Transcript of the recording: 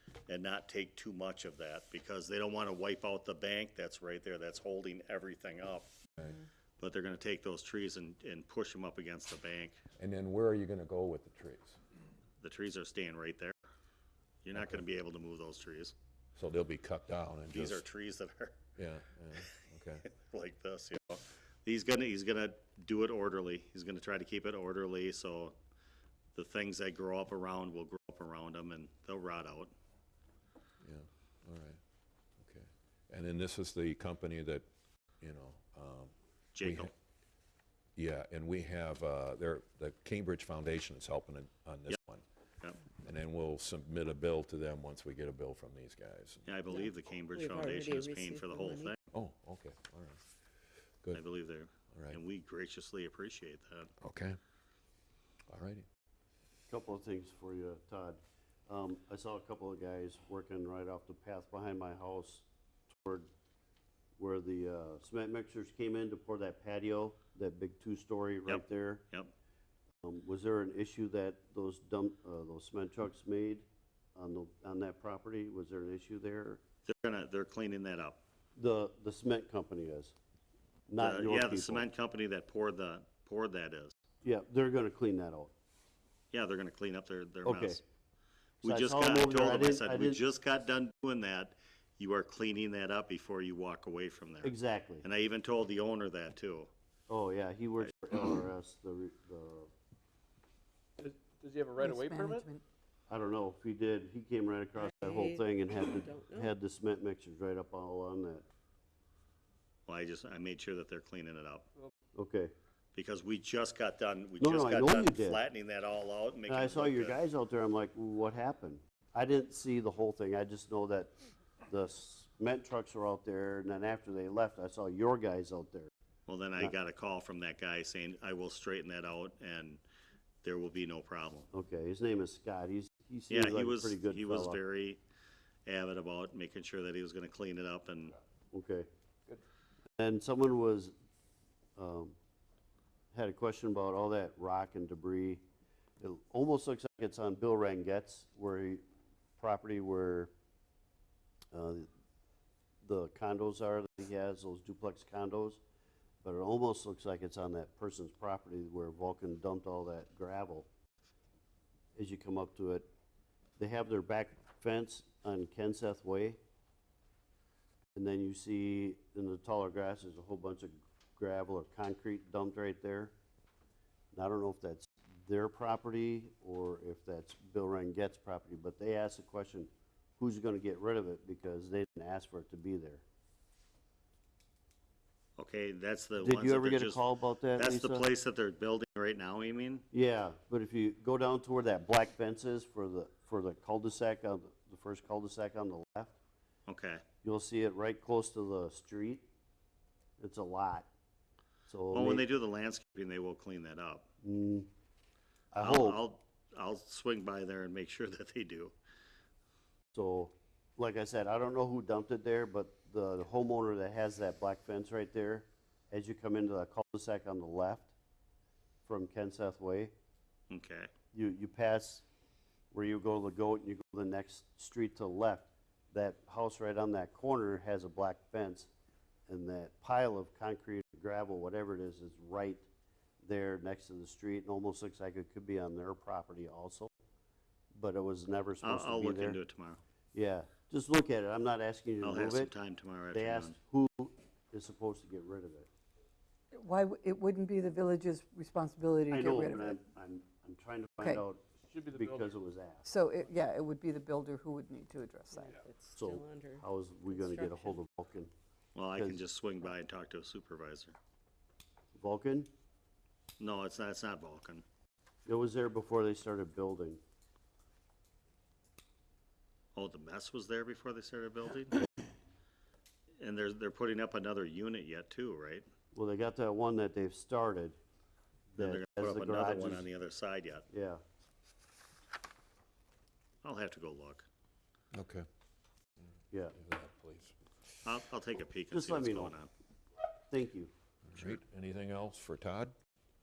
and not take too much of that, because they don't wanna wipe out the bank that's right there, that's holding everything up. But they're gonna take those trees and, and push them up against the bank. And then where are you gonna go with the trees? The trees are staying right there. You're not gonna be able to move those trees. So they'll be cut down and These just, are trees that are yeah, yeah, okay. like this, you know. He's gonna, he's gonna do it orderly. He's gonna try to keep it orderly, so the things that grow up around will grow up around them and they'll rot out. Yeah, all right, okay. And then this is the company that, you know, um, Jacob, yeah, and we have, uh, there, the Cambridge Foundation is helping in- on this one. Yep. And then we'll submit a bill to them once we get a bill from these guys. yeah, I believe the Cambridge We've Foundation already is paying received for the the whole money. thing. Oh, okay, all right, I believe they're, right. and we graciously appreciate that. okay. All righty, Couple of things for you, Todd. Um, I saw a couple of guys working right off the path behind my house toward where the uh, cement mixers came in to pour that patio, that big two-story right Yep. there. Yep. Um, Was there an issue that those dump, uh, those cement trucks made on the, on that property? Was there an issue there? They're gonna, they're cleaning that up. The, the cement company is, not The- your Yeah, people. the cement company that poured the, poured that is. Yeah, they're gonna clean that out. Yeah, they're gonna clean up their, their Okay. mess. We So I just saw 'em got, I over told there. I them, I didn't- I said, we didn't- just got done doing that. You are cleaning that up before you walk away from there. Exactly. And I even told the owner that too. Oh, yeah, he works for LRS, the, re- the Does does he have a right-of-way Waste permit? management. I don't know if he did, he came right across that whole I thing and had don't the, know. had the cement mixers right up all on that. Well, I just, I made sure that they're cleaning it up. Okay. Because we just got done, we No, no, just I got know done you did. flattening that all out and making. And I it saw look your good. guys out there, I'm like, what happened? I didn't see the whole thing, I just know that the cement trucks were out there, and then after they left, I saw your guys out there. Well, then I got a call from that guy saying, I will straighten that out and there will be no problem. Okay, his name is Scott, he's, he Yeah, seems he like a was, pretty good he was fella. very avid about making sure that he was gonna clean it up and Okay. And someone was, um, had a question about all that rock and debris. It almost looks like it's on Bill Rangette's where he, property where, uh, the condos are that he has, those duplex condos. But it almost looks like it's on that person's property where Vulcan dumped all that gravel. As you come up to it, they have their back fence on Kenseth Way. And then you see in the taller grass, there's a whole bunch of gravel or concrete dumped right there. And I don't know if that's their property or if that's Bill Rangette's property, but they asked the question, who's gonna get rid of it because they didn't ask for it to be there. Okay, that's the Did ones you that ever they're get a just- call about that, That's the Lisa? place that they're building right now, you mean? Yeah, but if you go down to where that black fence is for the, for the cul-de-sac on, the first cul-de-sac on the left, Okay, you'll see it right close to the street. It's a lot, so. well, when may- they do the landscaping, they will clean that up. Mm, I I'll- hope. I'll, I'll swing by there and make sure that they do. So, like I said, I don't know who dumped it there, but the homeowner that has that black fence right there, as you come into the cul-de-sac on the left from Kenseth Way, Okay, you, you pass where you go to the goat and you go to the next street to the left. That house right on that corner has a black fence and that pile of concrete, gravel, whatever it is, is right there next to the street. It almost looks like it could be on their property also, but it was never supposed I'll, to be I'll there. look into it tomorrow. Yeah, just look at it, I'm not asking you to I'll have move some it. time tomorrow They asked afternoon. who is supposed to get rid of it. Why, w- it wouldn't be the village's responsibility to I get know, rid of but it. I'm, I'm, I'm trying to find Okay. out Should be the builder. because it was asked. So, it- yeah, it would be the builder who would need to address that. It's So still under. how is we gonna get a hold of Vulcan? Well, I can because- just swing by and talk to a supervisor. Vulcan? No, it's not, it's not Vulcan. It was there before they started building. Oh, the mess was there before they started building? And they're, they're putting up another unit yet too, right? Well, they got that one that they've started. Then that they're has gonna put the up another one garages. on the other side yet. Yeah, I'll have to go look. okay, yeah, do that, please. I'll, I'll take a peek and Just see let what's me going on. know. thank you. All right, anything else for Todd?